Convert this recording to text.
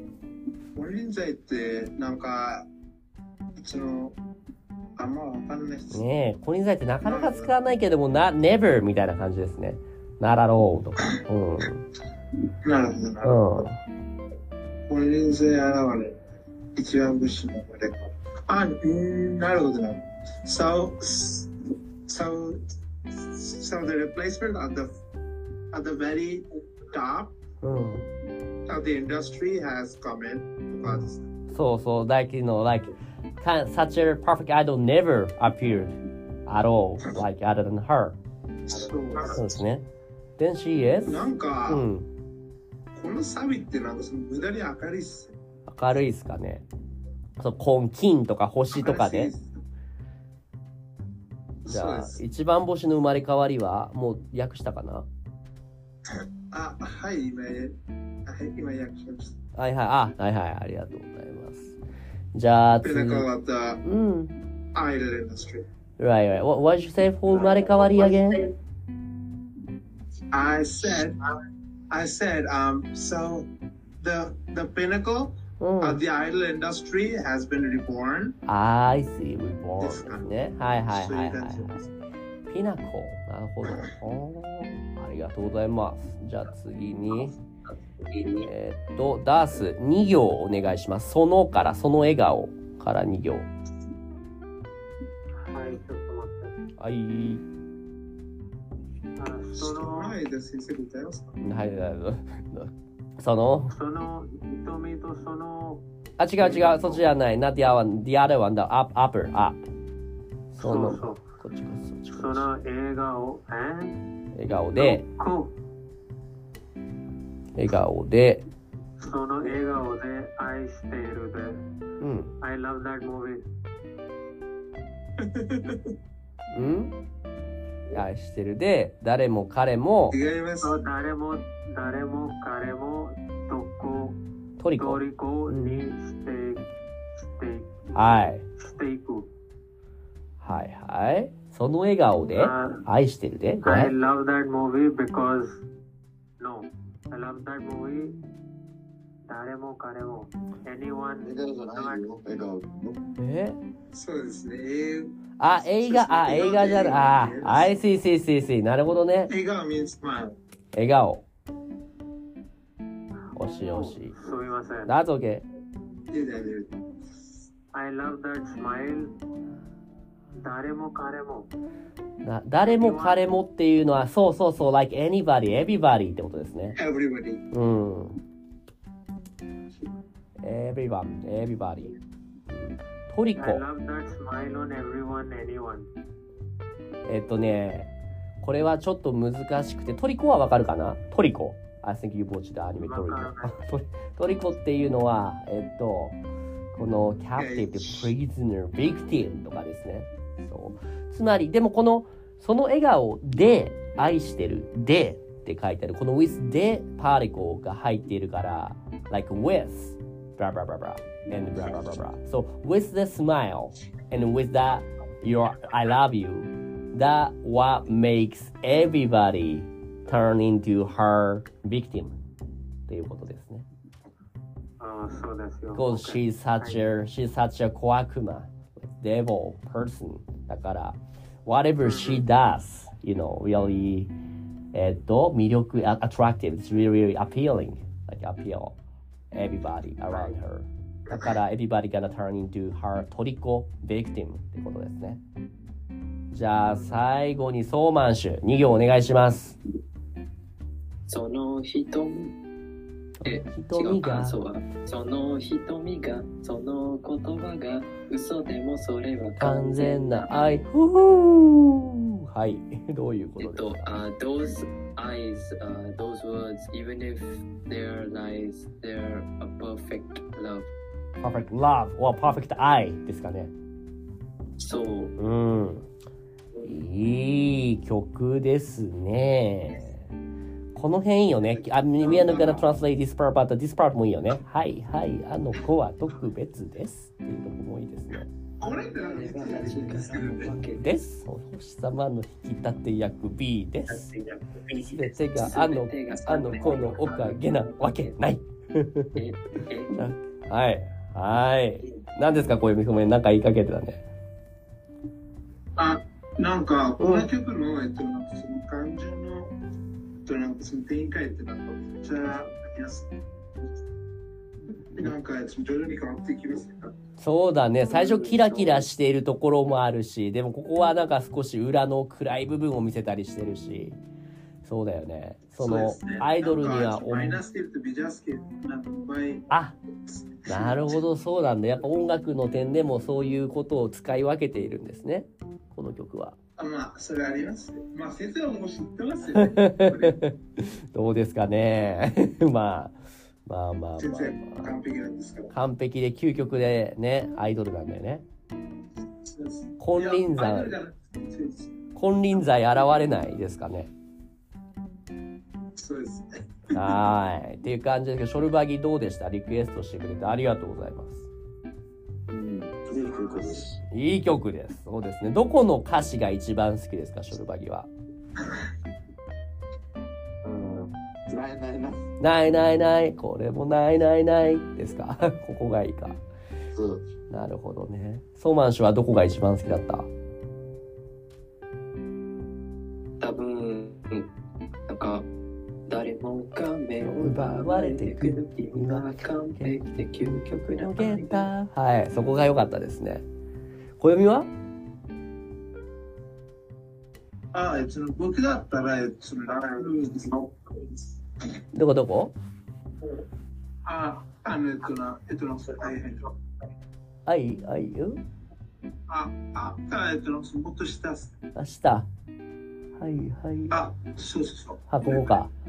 金輪際ってなんかそのあんまわかんないですねえ、金輪際ってなかなか使わないけども、な、never みたいな感じですね。ならろうとか。なるほどなるほどうん。うん。俺に現れ一番武士の俺あうーんなるほどなサウサウサウ the replacement at the at the very top うん。 of the industry has come in とかですねそうそう、like, you know, like, can, such a perfect idol never appeared at all, like, other than her. そうそですね。Then she is? うなんか、うん。このサビってなんかその無駄に明るいっすね明るいっすかね。そう、金、金とか星とか明るでいっ。すじそうゃであ、す一番星の生まれ変わりは、もう訳したかなあはい今はい今役所ですはいはい、あ、はいはい、ありがとうございます。じゃあ、背次。中はたうん。アイドルインダストリー Right, right. What, what did you say for 生まれ変わり again? I said, I said, um, so the the pinnacle うん。 of the idol industry has been reborn. I see, で reborn すでかすね。はいはいそうはいいうはい、は感じですい。ピナコ。なるほど。おーありがとうございます。じゃあ次に。えーっと、ダース、2行お願いします。そのから、その笑顔から2行。はい、ちょっと待っはい。て。あそ Oh. の、はい、で先生答えますか。はい、はい、はい。 その、その瞳とその、あ、違う違う、そっちじゃない。な、the other one, the other one, the up, upper, up. そその、うそう、こっちか、そっちそか。の映画を、and 笑顔で、こ笑顔で、その笑顔で愛しているで、うん。 I love that movie。うん愛してるで、誰も彼も、違います。そう誰も、誰も彼も、どこ、トリトコ。リコにして、して、はい。していく。はいはい。その笑顔で、 Uh, 愛してるで、 I ね。 love that movie because no, I love that movie. 誰も彼も anyone 笑顔じゃないよ笑顔えそうですね。えーあ、映画、あ、映画じゃない。あ、I see, see, see, see. なるほどね。笑顔 means smile. 笑顔。惜しい惜しい。すみません That's okay. Did I do it? I love that smile 誰も彼もな誰も彼もっていうのは、そうそうそう、like anybody, everybody ってことですね。 Everybody. うん。everyone, everybody. トリコ I。love that smile on everyone anyone えっとね、これはちょっと難しくて、トリコはわかるかなトリコ。I think you watched the anime トリわから コ。トリトリコっていうのは、えっと、この captive って prisoner victim とかですね。そう。つまり、でもこの、その笑顔で愛してる、でって書いてある。この with で particle が入っているから、like with, blah blah blah blah, and blah blah blah blah. So with the smile and with that, your I love you. that what makes everybody turn into her victim っていうことですね。あーそうですよ。 Because she's such a she's such a 小悪魔 devil person だから whatever she does you know really えっと魅力 attractive it's really really appealing like appeal everybody around her だから everybody gonna turn into her トリコ victim ってことですねじゃあ最後にソーマンシュ2行お願いしますその人え違瞳うかがそうはその瞳がその言葉が嘘でもそれは完完全全な愛ふふーはい どういうこえっとですとか、 uh, those eyes, uh, those words, even if they're lies, they're a perfect love. perfect love or perfect eye ですかね。そう、うん。いい曲ですね。この辺いいよね。あ、maybe I'm gonna translate this part, but this part もいいよね。はいはい、あの子は特別です。っていうとこもいいですね。俺ってなんかいつもやってるんですけどね です。お星様の引き立て役 B です。すべてがあの、あの子のおかげなわけない。ええはい。はい。何ですか、こういうごめん、なんか言いかけてたね。あ、なんか、この曲の、えっと、なんかその感情の、えっと、なんかその展開ってなんかめっちゃ、いやすなんか、徐々に変わっていきますね。そうだね最初キラキラしているところもあるしでもここはなんか少し裏の暗い部分を見せたりしてるしそうだよねそのうですねアイドルになはんかおマイナススケールとビジャースケール、なんか、倍。あなるほどそうなんだやっぱ音楽の点でもそういうことを使い分けているんですねこの曲 はあまあ、それありますね。まあ、先生はもう知ってますよ、ね。これどうですかね まあまあまあまあ先生ま、あ完璧なんですから。完璧で究極でねアイドルなんだよねそうです金輪いやアイド際ルじゃなくてそうです金輪際現れないですかねそうです。はーい。っていう感じですけど、ショルバギどうでしたリクエストしてくれてありがとうございます。うん、いい曲です。いい曲です。そうですね。どこの歌詞が一番好きですか、ショルバギは。うん、ないないない。ないないない、これもないないないですか。 ここがいいか。そう。なるほどね。ソーマン氏はどこが一番好きだった多分なんか誰もが目を奪われてくる君は完璧で究極のゲ愛ッターはい、そこが良かったですね。暦はああ、えっと、僕だったら、えっと、そのライブの、どこどこあ、あの、えっとな、えっとな、それ大変よ。あい、あいよ。あ、あ、あえっとな、そのもっと下っす。明日。はいはい。あ、そうそうそう。あ、ここか。